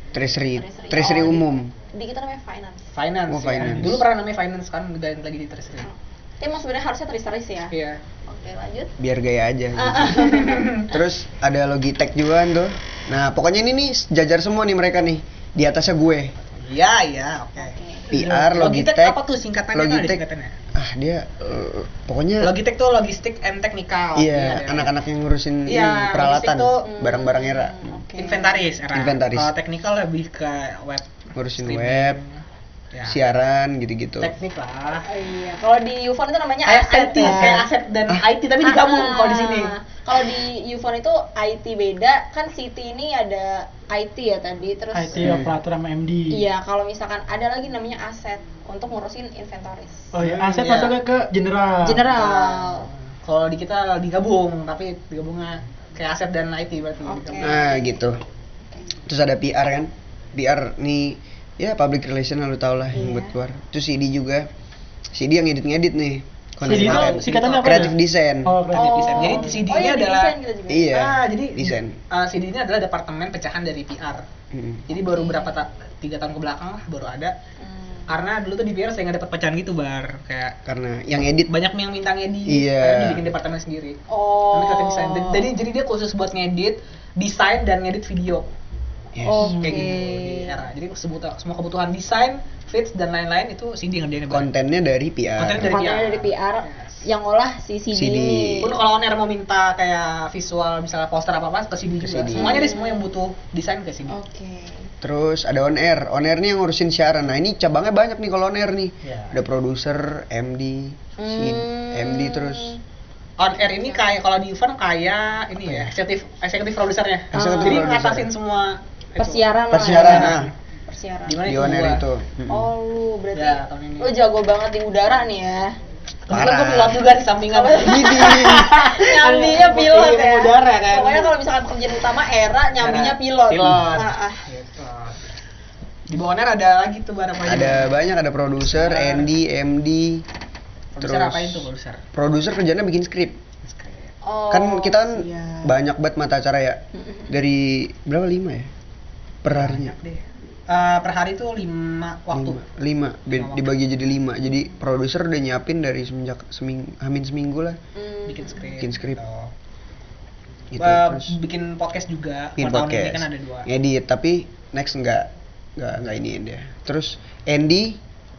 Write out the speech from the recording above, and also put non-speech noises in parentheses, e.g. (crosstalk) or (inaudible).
treasury, Treasury. treasury iya. Oh, di- umum. Di kita namanya finance. Finance. Oh, ya. finance. Dulu pernah namanya finance kan ganti lagi di treasury. Tapi emang sebenarnya harusnya teris-teris ya. Iya. Oke, lanjut. (laughs) Biar gaya aja. Ah, gitu. Terus ada Logitech juga kan tuh. Nah, pokoknya ini nih sejajar semua nih mereka nih. Di atasnya gue. Iya, iya, oke. Oke. PR, Logitech. Logitech apa tuh singkatannya? Nggak ada Logitech. singkatannya? Ah, dia eh, pokoknya Logitech tuh logistik and technical. iya, ada. anak-anak yang ngurusin ini, Iya, hmm. peralatan, Logitech tuh, barang-barang era. Oke. Inventaris era. Inventaris. Kalau technical lebih ke web. Ngurusin streaming. web, Ya. siaran gitu-gitu. Teknik lah. Oh, iya. Kalau di Ufon itu namanya Kayak aset IT, ya. kayak aset dan IT tapi digabung Ah, kalau di sini. Kalau di Ufon itu IT beda, kan City ini ada IT ya tadi terus IT Hmm. operator sama MD. Iya, kalau misalkan ada lagi namanya aset untuk ngurusin inventaris. Oh iya, Hmm, aset iya. masuknya ke Ah, general. General. Kalau di kita digabung, tapi digabungnya kayak aset Ah, dan IT berarti. Oke. digabung. Nah, gitu. Terus ada PR kan? PR nih ya public relation lu tau lah yang Iya. buat keluar terus CD juga CD yang ngedit-ngedit nih konten CD itu konten. singkatannya apa creative ya? design Oh, kreatif Oh. design. Jadi oh, CD-nya iya, adalah desain kita juga. Iya. Ah, jadi desain. uh, CD ini adalah departemen pecahan dari PR. Mm. Jadi baru berapa ta- tiga tahun ke belakang lah baru ada. Hmm. Karena dulu tuh di PR saya nggak dapat pecahan gitu bar kayak karena yang edit banyak yang minta ngedit, Iya. akhirnya dibikin departemen sendiri. Oh. Namanya creative design. Dan- Jadi jadi dia khusus buat ngedit, desain dan ngedit video. Yes. Oke. Kayak gitu di era. Jadi sebut- semua kebutuhan desain, fits dan lain-lain itu CD ngerjainnya Bar. kontennya dari PR Konten dari- Kontennya dari PR yang olah si CD. CD. Pun kalau owner mau minta kayak visual misalnya poster apa apa ke CD Ke juga. CD. Semuanya deh semua yang butuh desain ke CD. Oke. terus ada on air on air nih yang ngurusin siaran nah ini cabangnya banyak nih kalau on air nih Iya. ada produser MD si- Hmm. MD terus on air ini kayak kalau di event kayak ini ya eksekutif eksekutif produsernya Eksekutif jadi produser. ngatasin semua itu. Persiaran. lah persiaran ya. nah ah. Persiaran. Gimana di itu on air gua? itu Mm. Oh lu berarti Ya, tahun ini. lu jago banget di udara nih ya. kebetulan gue Parah. pilot juga kan di sampingan (laughs) Gini. nyambinya Mau pilot pilih ya. udara kan. Pokoknya kalau misalkan pekerjaan utama era nyambinya Era. pilot. Pilot. Ah, ah. Gitu. di bawah air ada lagi tuh barang apa aja? ada banyak ada produser ya? Ada. Andy MD produser terus- apa itu produser produser kerjanya bikin skrip Oh, kan kita kan iya. siap. banyak banget mata acara ya dari berapa lima ya perharinya deh Eh, per hari tuh lima waktu Iya. lima, lima. Di- Lima waktu. dibagi jadi lima jadi produser udah nyiapin dari semenjak seming hamin seminggu lah Hmm. bikin skrip Bikin skrip. gitu. gitu Eh, terus bikin podcast juga bikin Kalau tahun podcast ini kan ada dua edit tapi next enggak enggak enggak iniin dia terus Andy